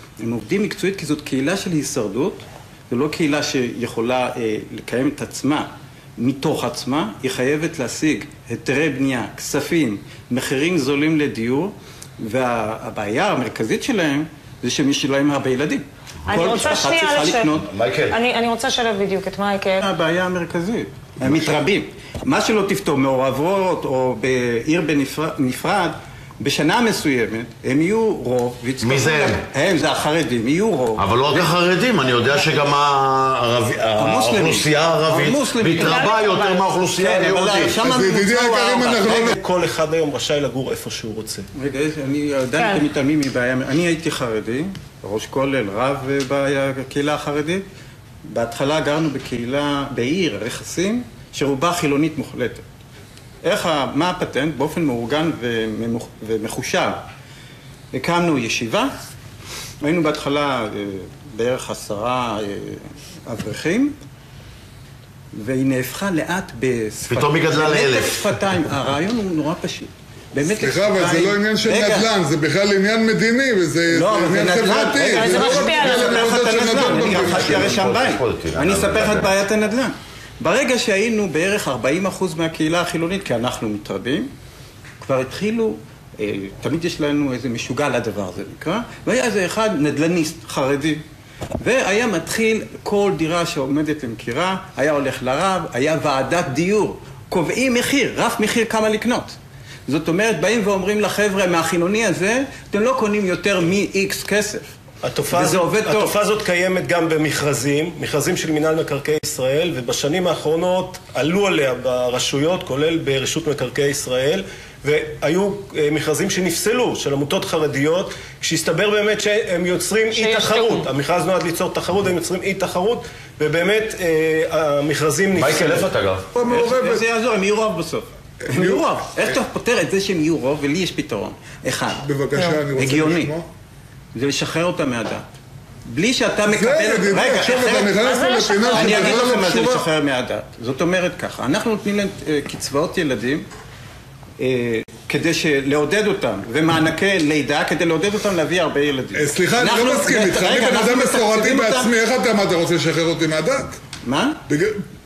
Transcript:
הם עובדים מקצועית כי זאת קהילה של הישרדות, זו לא קהילה שיכולה אה, לקיים את עצמה. מתוך עצמה, היא חייבת להשיג היתרי בנייה, כספים, מחירים זולים לדיור, והבעיה המרכזית שלהם זה שיש להם הרבה ילדים. אני רוצה שנייה לקנות... מייקל. אני, אני רוצה לשלב בדיוק את מייקל. הבעיה המרכזית, הם מתרבים. מה שלא תפתור, מעורבות או בעיר בנפרד, בשנה מסוימת הם יהיו רוב, מי זה הם? הם, זה החרדים, יהיו רוב. אבל לא רק החרדים, אני יודע שגם האוכלוסייה הערבית מתרבה יותר מהאוכלוסייה כן, היהודית. ידידי אנחנו לא... כל אחד היום רשאי לגור איפה שהוא רוצה. רגע, אני עדיין אתם מתעלמים מבעיה, אני הייתי חרדי, ראש כולל, רב בקהילה החרדית. בהתחלה גרנו בקהילה, בעיר רכסים, שרובה חילונית מוחלטת. איך, מה הפטנט? באופן מאורגן ומחושב. הקמנו ישיבה, היינו בהתחלה אה, בערך עשרה אה, אברכים, והיא נהפכה לאט בשפתיים. פתאום היא גדלה לאלף. שפתיים. הרעיון הוא נורא פשוט. באמת סליחה, אבל זה לא עניין של נדל"ן, זה בכלל עניין מדיני, וזה לא, עניין חברתי. זה משפיע על הנדל"ן. אני רכשתי הרי שם בית. אני אספר לך את בעיית הנדל"ן. ברגע שהיינו בערך 40 אחוז מהקהילה החילונית, כי אנחנו מתרבים, כבר התחילו, אה, תמיד יש לנו איזה משוגע לדבר הזה נקרא, והיה איזה אחד נדלניסט חרדי, והיה מתחיל כל דירה שעומדת למכירה, היה הולך לרב, היה ועדת דיור, קובעים מחיר, רף מחיר כמה לקנות. זאת אומרת, באים ואומרים לחבר'ה מהחילוני הזה, אתם לא קונים יותר מ-X כסף. התופעה, וזה עובד טוב. התופעה הזאת קיימת גם במכרזים, מכרזים של מינהל מקרקעי ישראל, ובשנים האחרונות עלו עליה ברשויות, כולל ברשות מקרקעי ישראל, והיו אה, מכרזים שנפסלו, של עמותות חרדיות, כשהסתבר באמת שהם יוצרים אי תחרות. המכרז נועד ליצור תחרות, הם יוצרים אי תחרות, ובאמת אה, המכרזים נפסלו. מייקל, איפה אתה גר? איך זה יעזור? הם יהיו רוב בסוף. הם יהיו רוב. איך אתה פותר את זה שהם יהיו רוב, ולי יש פתרון. אחד. בבקשה, אני רוצה לשמוע. זה לשחרר אותם מהדת. בלי שאתה מקבל... זה, ידידי, עכשיו אתה נכנס פה לפינה אני אגיד לכם מה זה לשחרר מהדת. זאת אומרת ככה, אנחנו נותנים להם אה, קצבאות ילדים אה, כדי לעודד אותם, ומענקי לידה כדי לעודד אותם להביא הרבה ילדים. אה, סליחה, אני לא מסכים איתך, אני בן אדם מסורתי בעצמי, איך אתה רוצה לשחרר אותי מהדת? מה?